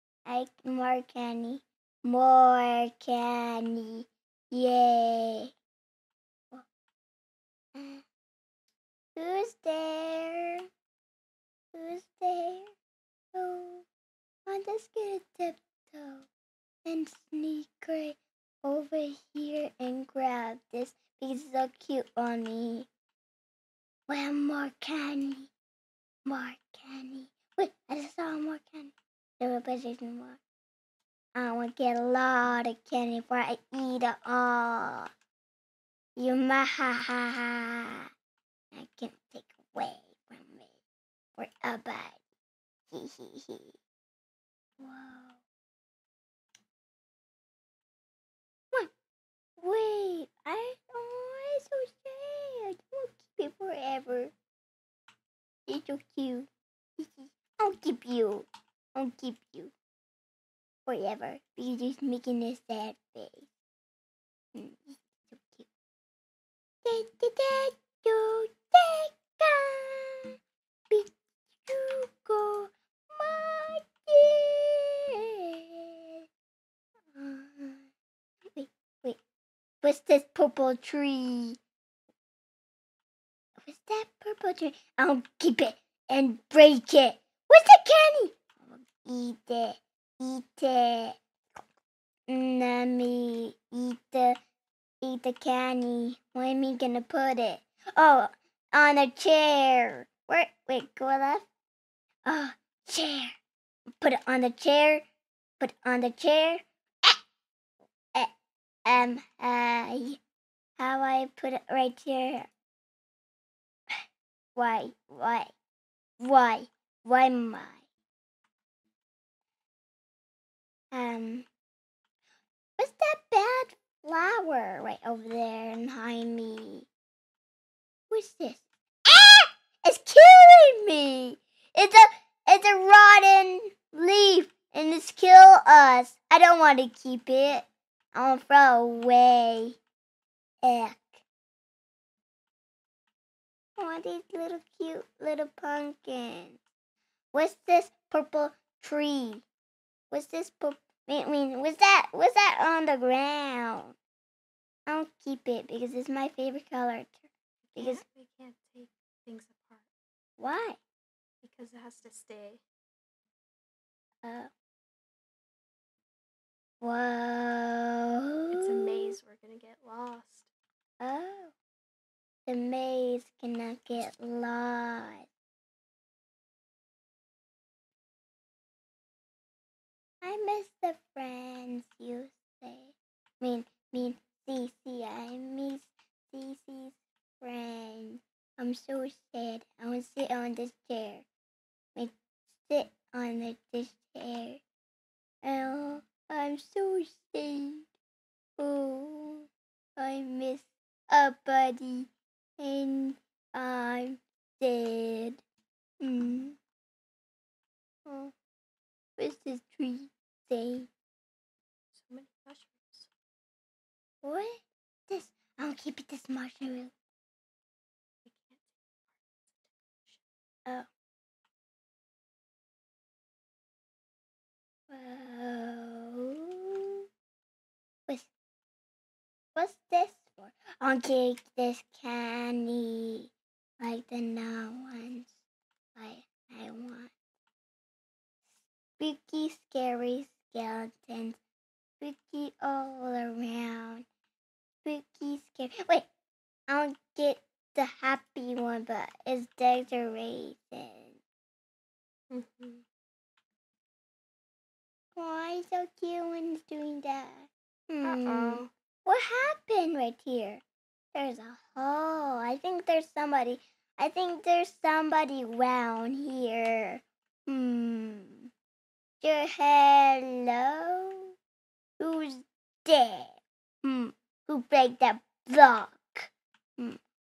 I more candy, more candy. Yay! Who's there? Who's there? Oh, I'm just gonna tiptoe and sneak right over here and grab this because it's so cute on me. Well, more candy. More candy. Wait, I just saw more candy. Were bushes more. I to get a lot of candy before I eat it all. You ma ha ha ha. I can't take away from me. Or a bite. Hee hee hee. Whoa. What? Wait, I oh, it's so sad. I'll keep it forever. It's so cute. I'll keep you. I'll keep you forever because you're making a sad face. Mm, so cute. Wait, wait. What's this purple tree? What's that purple tree? I'll keep it and break it. What's the candy? I'll eat it. Eat it. Nummy. Eat the eat the candy. Where am I gonna put it? Oh, on a chair. Where wait, go left. Oh, chair. Put it on the chair. Put it on the chair. Ah! Uh, how I put it right here? Why, why, why, why my? Um, what's that bad flower right over there behind me? What's this? Ah! It's killing me! It's a, it's a rotten leaf, and it's kill us. I don't want to keep it. I want to throw away. Eck. Oh, these little cute little pumpkins. What's this purple tree? What's this purple? I mean, what's that? What's that on the ground? I'll keep it because it's my favorite color. Because we can't take things apart why? because it has to stay. Uh, whoa! It's a maze. We're gonna get lost. Oh, the maze cannot get lost. I miss the friends you say. Mean, mean, CC, I miss CC's friend. I'm so sad. I want to sit on this chair. I sit on the, this chair. Oh, I'm so sad. Oh, I miss a buddy and I'm dead. Hmm. Oh, what's this tree say? So many mushrooms. What? This? I'll keep it this mushroom. I can't Oh. Well, what's, what's this for? I'll take this candy like the now ones. I I want spooky, scary skeletons, spooky all around, spooky, scary. Wait, I'll get the happy one, but it's decorated. Mm-hmm. Why so cute when it's doing that? Hmm. Uh-oh. What happened right here? There's a hole. I think there's somebody. I think there's somebody around here. Hmm. Your hello? Who's there? Hmm. Who break the block? Hmm.